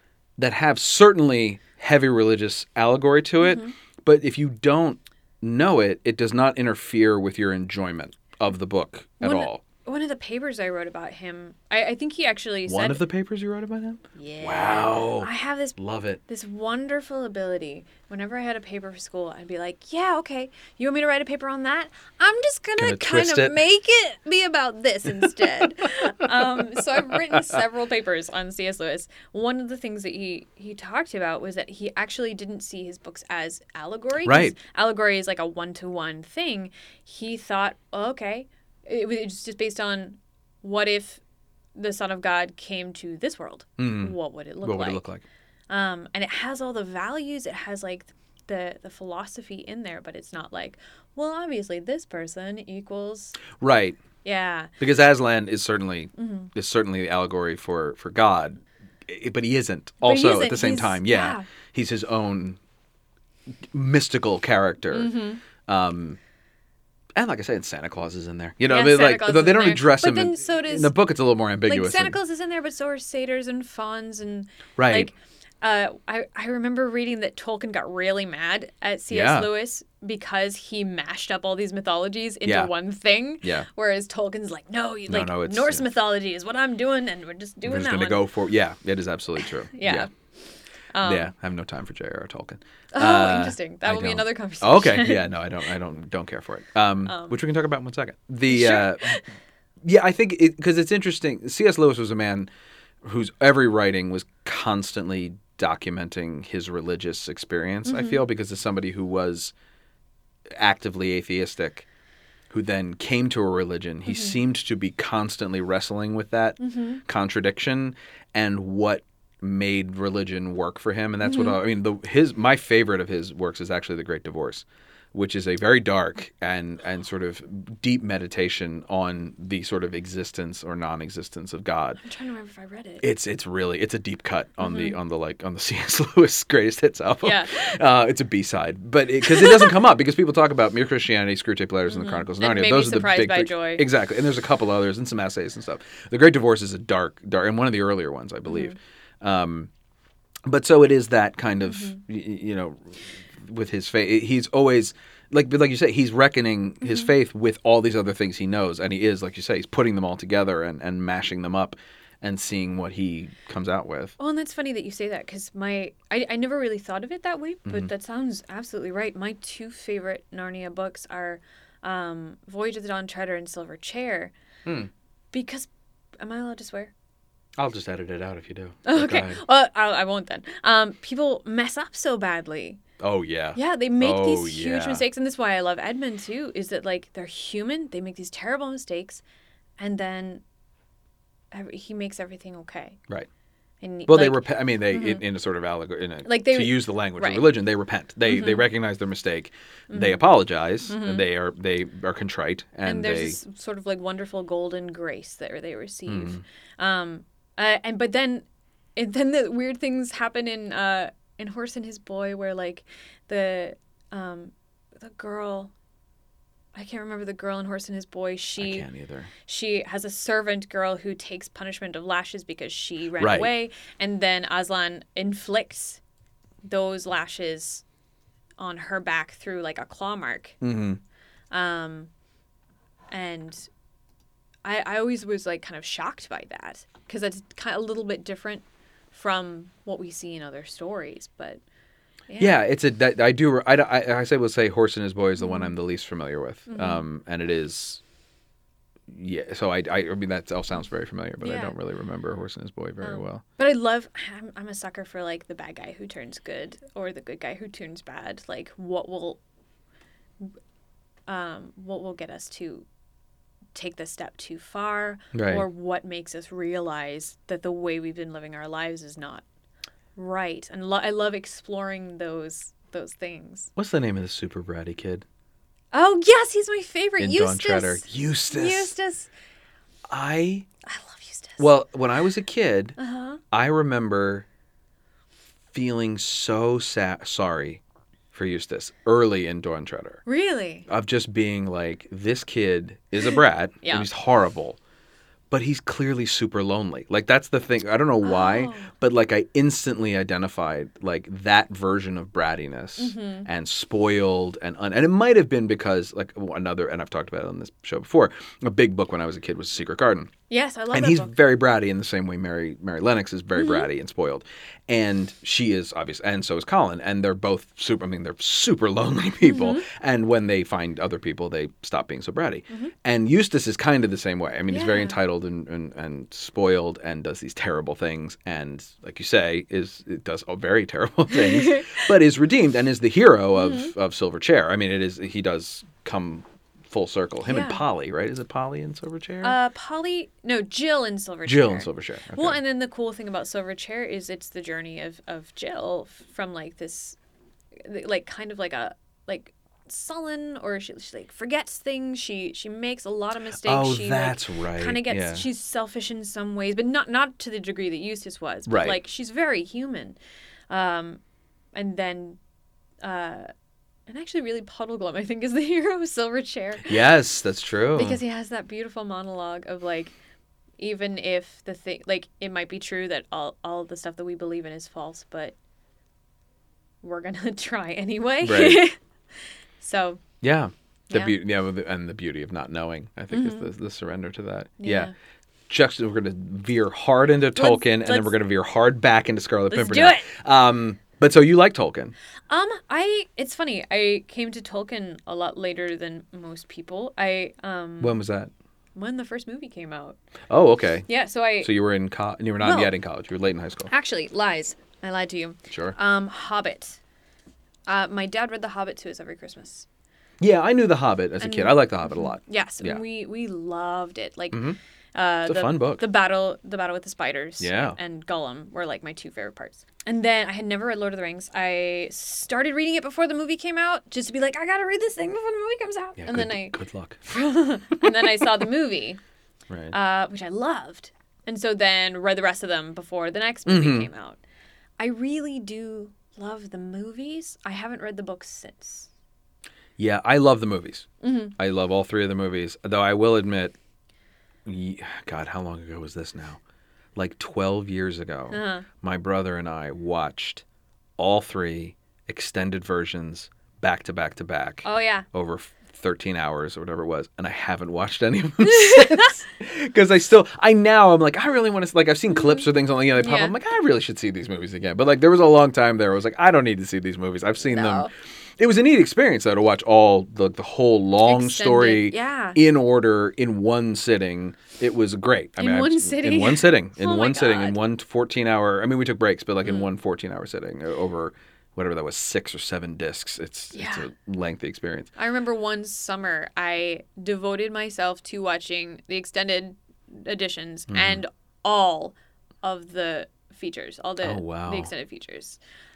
that have certainly heavy religious allegory to Mm-hmm. it. But if you don't know it, it does not interfere with your enjoyment of the book at One- all. One of the papers I wrote about him, I, I think he actually said, One of the papers you wrote about him? yeah, Wow. I have this Oh, Love it. this wonderful ability. Whenever I had a paper for school, I'd be like, "Yeah, okay, you want me to write a paper on that? I'm just gonna, Gonna kind twist of it." make it be about this instead." um, so I've written several papers on C.S. Lewis. One of the things that he he talked about was that he actually didn't see his books as allegory. 'cause Right. Allegory is like a one to one thing. He thought, oh, okay, it was it's just based on what if the Son of God came to this world? What would it look Mm-hmm. What like? would it look like? um, and it has all the values. It has like the the philosophy in there, but it's not like, well, obviously this person equals Right. yeah, because Aslan is certainly Mm-hmm. is certainly the allegory for for God, i- but he isn't. But he Also, at isn't. the same He's- time, yeah, yeah. he's his own mystical character. Mm-hmm. Um, and like I said, Santa Claus is in there. You know, Yeah, I mean, Santa like Claus though is they in don't there. address But him. then in, so does- in the book. It's a little more like ambiguous. Santa than- Claus is in there, but so are satyrs and fauns and Right. Like, uh, I I remember reading that Tolkien got really mad at C.S. Yeah. Lewis because he mashed up all these mythologies into Yeah. one thing. Yeah. Whereas Tolkien's like, no, you No, like no, it's- Norse yeah. mythology is what I'm doing, and we're just doing We're just that gonna one. go for yeah. It is absolutely true. Yeah. yeah. Um, Yeah, I have no time for J.R.R. Tolkien. Uh, Oh, interesting. That I will be don't. another Oh, Okay. conversation. Yeah. No, I don't. I don't. Don't care for it. Um, which we can talk about in one second. The uh, yeah, I think because it's interesting. C.S. Lewis was a man whose every writing was constantly documenting his religious experience. Mm-hmm. I feel because as somebody who was actively atheistic, who then came to a religion, he seemed to be constantly wrestling with that contradiction and what made religion work for him. And that's what I, I mean. The, his my favorite of his works is actually The Great Divorce, which is a very dark and and sort of deep meditation on the sort of existence or non-existence of God. I'm trying to remember if I read it. It's it's really it's a deep cut on the on the like on the C.S. Lewis greatest hits album. Yeah. uh, it's a B side, but because it, doesn't come up because people talk about Mere Christianity, Screw Tape Letters, and the Chronicles of And Narnia. Maybe Those are the Surprised big by three. Joy. exactly. And there's a couple others and some essays and stuff. The Great Divorce is a dark dark and one of the earlier ones, I believe. Mm-hmm. Um, but so it is that kind of y- y- you know with his faith he's always like but like you say he's reckoning his Mm-hmm. faith with all these other things he knows and he is like you say he's putting them all together and, and mashing them up and seeing what he comes out with Well, and that's funny that you say that because my I, I never really thought of it that way, Mm-hmm. but that sounds absolutely right. My two favorite Narnia books are um, Voyage of the Dawn Treader and Silver Chair, Hmm. because am I allowed to swear? i'll just edit it out if you do Okay, well I, I won't then. Um, people mess up so badly. oh yeah Yeah, they make Oh, these huge yeah. mistakes, and this is why I love Edmund too. Is that like they're human? They make these terrible mistakes, and then ev- he makes everything okay. right And Well, they like, Mm-hmm. repent. I mean, they in, in a sort of allegory, in a, Like, they- to use the language right. Mm-hmm. of religion, they repent. They they recognize their mistake. They apologize. And they are they are contrite, and, and there's they this sort of like wonderful golden grace that they receive. Mm. Um, uh, and but then, and then the weird things happen in uh, in Horse and His Boy, where like the um, the girl, I can't remember the girl in Horse and His Boy. She can't either. she has a servant girl who takes punishment of lashes because she ran Right. away, and then Aslan inflicts those lashes on her back through like a claw mark. Mm-hmm. Um, and I I always was like kind of shocked by that because that's kind of a little bit different from what we see in other stories, but Yeah, it's a. That, I do. I, I, I say will say horse and his boy is the one Mm-hmm. I'm the least familiar with. Um, and it is. Yeah, so I, I, I mean that all sounds very familiar, but I Yeah. Oh. don't really remember horse and his boy very well. But I love. I'm, I'm a sucker for like the bad guy who turns good or the good guy who turns bad. Like what will, um, what will get us to take the step too far, Right. or what makes us realize that the way we've been living our lives is not right. And lo- I love exploring those those things. What's the name of the super bratty kid Oh yes, he's my favorite. in Dawn Eustace. Treader? Eustace. Eustace. I I love Eustace. Well, when I was a kid, I remember feeling so sa- sorry for Eustace early in Dawn Treader really. of just being like, this kid is a brat Yeah. and he's horrible, but he's clearly super lonely. Like that's the thing. I don't know why, but like I instantly identified like that version of brattiness and spoiled and un- and it might have been because like another and I've talked about it on this show before. A big book when I was a kid was Secret Garden Yes, I love and that he's book. Mm-hmm. very bratty in the same way Mary Mary Lennox is very bratty and spoiled, and she is obvious, and so is Colin, and they're both super. I mean, they're super lonely people, Mm-hmm. and when they find other people, they stop being so bratty. And Eustace is kind of the same way. I mean, he's very Mm-hmm. Yeah. entitled and, and and spoiled, and does these terrible things, and like you say, is it does all very terrible things, but is redeemed and is the hero of Mm-hmm. of Silver Chair. I mean, it is he does come. Full circle. Him and Yeah. Polly, right? Is it Polly and Silver Chair? Uh, Polly, no, Jill in Silverchair. Jill and Silverchair. Well, okay. and then the cool thing about Silverchair is it's the journey of of Jill f- from like this, like kind of like a like sullen or she, she like forgets things. She she makes a lot of mistakes. Oh, she, that's right, Kind of gets yeah. she's selfish in some ways, but not not to the degree that Eustace was. But Right. Like she's very human, um, and then. Uh, and actually, really, Puddleglum I think is the hero of Silverchair Yes, that's true. because he has that beautiful monologue of like even if the thing like it might be true that all all the stuff that we believe in is false but we're gonna try anyway Right. so yeah, the Yeah. Mm-hmm. beauty, yeah, with the- and the beauty of not knowing, I think, is the, the surrender to that. Yeah. Yeah. Just we're going to veer hard into Tolkien, and then let's- we're going to veer hard back into Scarlet Let's do Pimpernel. Um, but so you like Tolkien? um i it's funny i came to tolkien a lot later than most people i um When was that? when the first movie came out Oh, okay. yeah so i So you were in college. You were not Well- yet in college. You were late in high school. actually lies i lied to you Sure. um hobbit uh, my dad read The Hobbit to us every Christmas. yeah, I knew The Hobbit as a kid. I liked The Mm-hmm. Hobbit a lot. Yes, Yeah. Mm-hmm. we we loved it. Like, uh, It's a the, fun book. The battle, the battle with the spiders, Yeah. and Gollum were like my two favorite parts. And then I had never read Lord of the Rings. I started reading it before the movie came out, just to be like, I gotta read this thing before the movie comes out. Yeah, and good, then I good luck. and then I saw the movie, Right. uh, which I loved, and so then read the rest of them before the next movie Mm-hmm. came out. I really do love the movies. I haven't read the books since. Yeah, I love the movies. I love all three of the movies. Though I will admit, ye- God, how long ago was this now? Like 12 years ago, my brother and I watched all three extended versions back to back to back Oh yeah, over f- 13 hours or whatever it was, and I haven't watched any of them since. Because I still, I now, I'm like, I really want to, like, I've seen clips or things on, you know, they pop up. Mm-hmm. Yeah. I'm like, I really should see these movies again. But, like, there was a long time there, I was like, I don't need to see these movies. I've seen them. No. It was a neat experience, though, to watch all, the, the whole long Extended, story yeah. in order, in one sitting. It was great. I In I one was- In sitting? one sitting. In Oh one my sitting. In one God. Mm-hmm. 14 hour, I mean, we took breaks, but, like, in one 14 hour sitting uh, over. Whatever that was, six or seven discs. It's it's Yeah. a lengthy experience. I remember one summer I devoted myself to Mm-hmm. watching the extended editions and all of the features, all the Oh, wow. the extended features,